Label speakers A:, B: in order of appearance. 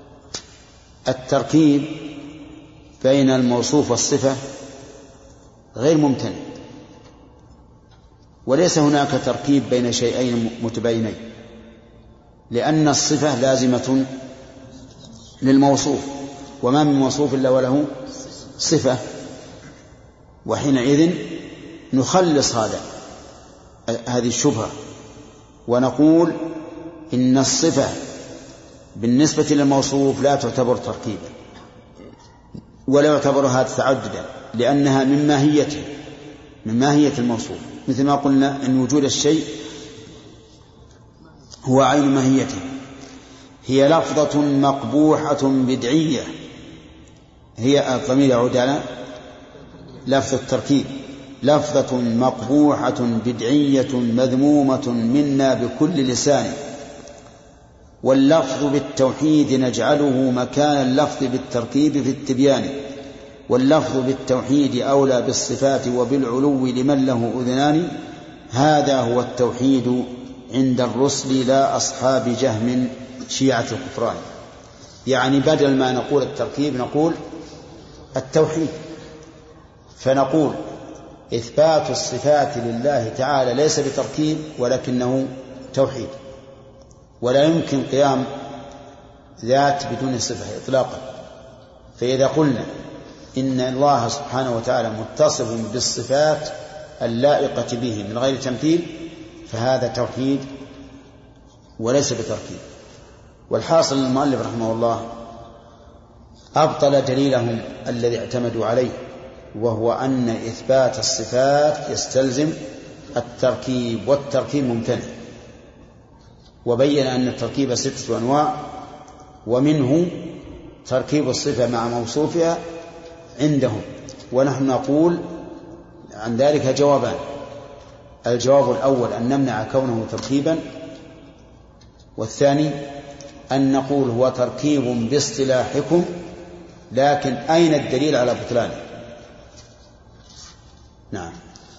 A: التركيب بين الموصوف والصفة غير ممتنع وليس هناك تركيب بين شيئين متباينين لأن الصفة لازمة للموصوف وما من موصوف إلا وله صفة وحينئذ نخلص هذا هذه الشبهة ونقول إن الصفة بالنسبة للموصوف لا تعتبر تركيبا ولا يعتبر هذا تعددا لأنها من ماهيته من ماهية الموصوف. مثل ما قلنا أن وجود الشيء هو عين ماهيته هي لفظة مقبوحة بدعية. هي الضمير يعود على لفظ التركيب. لفظة مقبوحة بدعية مذمومة منا بكل لسان. واللفظ بالتوحيد نجعله مكان اللفظ بالتركيب في التبيان. واللفظ بالتوحيد أولى بالصفات وبالعلو لمن له أذنان هذا هو التوحيد عند الرسل لا أصحاب جهم شيعة الكفران. يعني بدل ما نقول التركيب نقول التوحيد. فنقول إثبات الصفات لله تعالى ليس بتركيب ولكنه توحيد. ولا يمكن قيام ذات بدون صفة إطلاقا. فإذا قلنا إن الله سبحانه وتعالى متصف بالصفات اللائقة به من غير تمثيل فهذا توحيد وليس بتركيب. والحاصل المؤلف رحمه الله أبطل دليلهم الذي اعتمدوا عليه وهو أن إثبات الصفات يستلزم التركيب والتركيب ممتنع. وبين أن التركيب ستة أنواع ومنه تركيب الصفة مع موصوفها عندهم ونحن نقول عن ذلك جوابان. الجواب الأول أن نمنع كونه تركيبا والثاني أن نقول هو تركيب باصطلاحكم لكن أين الدليل على بطلانه نعم.